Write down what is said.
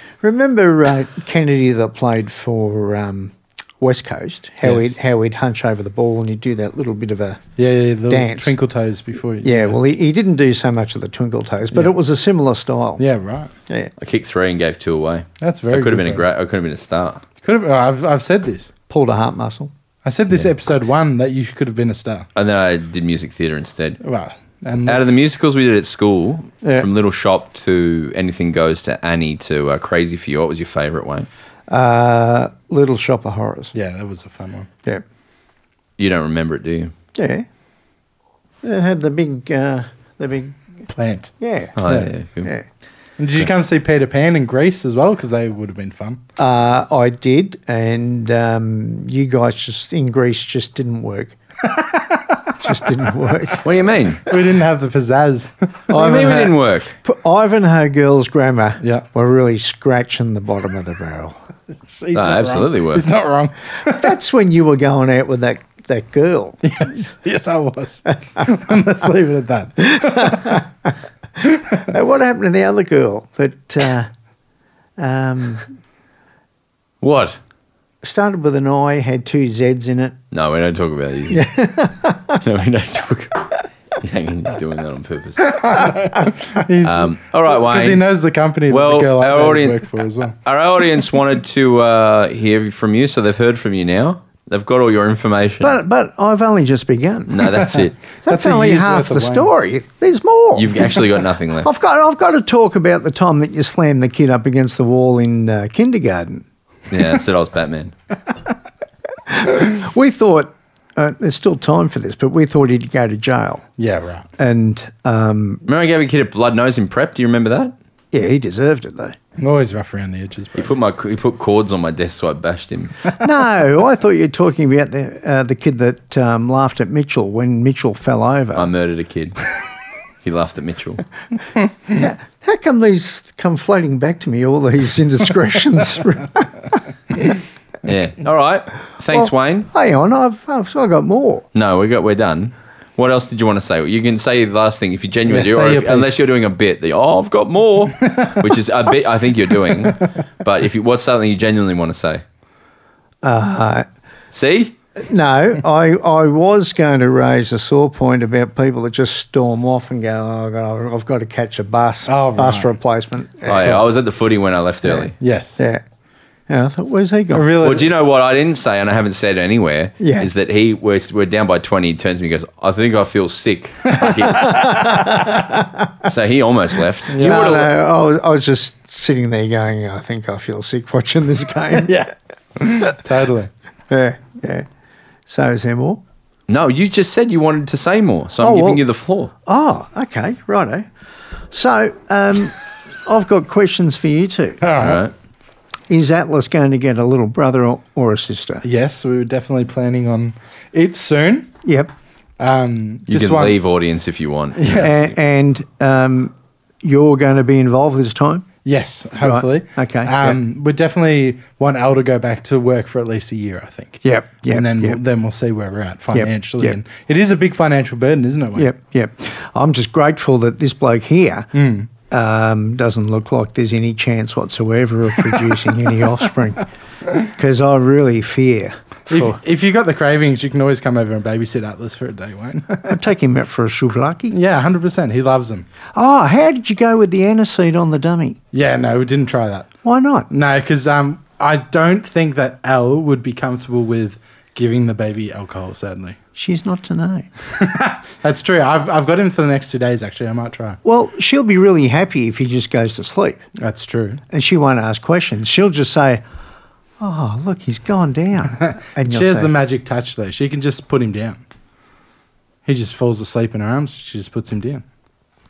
Remember uh, Kennedy that played for um, West Coast? How Yes. he'd how he'd hunch over the ball and he'd do that little bit of a Yeah, yeah, the little Dance. twinkle toes before you. yeah. Well, he, he didn't do so much of the twinkle toes, but it was a similar style. Yeah, right. yeah. I kicked three and gave two away. That's I very could have good, been a bro. great. I could have been a star. Could have, oh, I've, I've said this. pulled a heart muscle. I said this episode one that you could have been a star. And then I did music theatre instead. Well, and Out of the musicals we did at school, Yeah. from Little Shop to Anything Goes to Annie to uh, Crazy for You, what was your favourite one? Uh, Little Shop of Horrors. yeah, that was a fun one. Yeah. You don't remember it, do you? Yeah. It had the big, uh, the big, Plant. yeah. Oh, yeah. yeah, cool. Yeah. And did you come see Peter Pan in Greece as well? Because they would have been fun. Uh, I did, and um, you guys just in Greece just didn't work. just didn't work. What do you mean? We didn't have the pizzazz. I mean, we Ivanhoe- didn't work. P- Ivanhoe Girls Grammar Yeah. were really scratching the bottom of the barrel. He's No, not absolutely wrong. worth He's not wrong. That's when you were going out with that, that girl. yes, I was. Let's leave it at that. Now, Uh, what happened to the other girl that uh, um, What? started with an I, had two Zs in it? No, we don't talk about these. no, we don't talk. You're hanging- you're doing that on purpose. He's, Um, all right, because he Wayne. knows the company Well, that the girl our I audience- worked for as well. Our audience wanted to uh, hear from you, so they've heard from you now. They've got all your information. But but I've only just begun. no, that's it. That's, That's a only year's half worth the of Wayne. story. There's more. You've actually got nothing left. I've got I've got to talk about the time that you slammed the kid up against the wall in uh, kindergarten. Yeah, I said I was Batman. We thought uh, there's still time for this, but we thought he'd go to jail, Yeah, right. and um, Remember, I gave a kid a blood nose in prep. Do you remember that? yeah, he deserved it though. I'm always rough around the edges, He bro. put my he put cords on my desk, so I bashed him. no, I thought you were talking about the uh, the kid that um, laughed at Mitchell when Mitchell fell over. I murdered a kid. He laughed at Mitchell. How come these come floating back to me? All these indiscretions. Yeah. All right. Thanks, Well- Wayne. Hang on, I've, I've still got more. No, we got we're done. What else did you want to say? You can say the last thing if you genuinely Yeah, do, say or your if, piece. unless you're doing a bit. The, oh, I've got more, which is a bit. I think you're doing. But if you, what's something you genuinely want to say? Uh, See, No, I, I was going to raise a sore point about people that just storm off and go, oh, God, I've got to catch a bus, Oh, bus right. replacement. oh, yeah, I was at the footy when I left early. Yes. Yeah. And I thought, where's he gone? Oh, really? Well, do you know what I didn't say, and I haven't said anywhere? Yeah. Is that he, we're, we're down by 20, he turns to me and goes, I think I feel sick. Like he- so he almost left. You no, would've- no, I was, I was just sitting there going, I think I feel sick watching this game. yeah. totally. yeah, yeah. So is there more? No, you just said you wanted to say more, so I'm Oh, giving well. you the floor. Oh, okay, righto. So um, I've got questions for you two. All right. All right. Is Atlas going to get a little brother or, or a sister? Yes, we were definitely planning on it soon. Yep. Um, You just can one- leave audience if you want. A- and um, you're going to be involved this time? Yes, hopefully. Okay, Um, We definitely want Al to go back to work for at least a year, I think. Yep, yep, and then yep. we'll, then we'll see where we're at financially. yep. And it is a big financial burden, isn't it? Wayne? Yep, yep. I'm just grateful that this bloke here Hmm. um, doesn't look like there's any chance whatsoever of producing any offspring, because I really fear. For, If, if you got the cravings, you can always come over and babysit Atlas for a day, Wayne. I'd take him out for a souvlaki. yeah, hundred percent. He loves them. Oh, how did you go with the aniseed on the dummy? Yeah, no, we didn't try that. Why not? No, because um, I don't think that Al would be comfortable with giving the baby alcohol. Certainly, She's not to know. that's true. I've I've got him for the next two days. Actually, I might try. Well, she'll be really happy if he just goes to sleep That's true. and she won't ask questions. She'll just say, Oh, look, he's gone down. And you'll She has say, the magic touch though. She can just put him down. He just falls asleep in her arms. She just puts him down.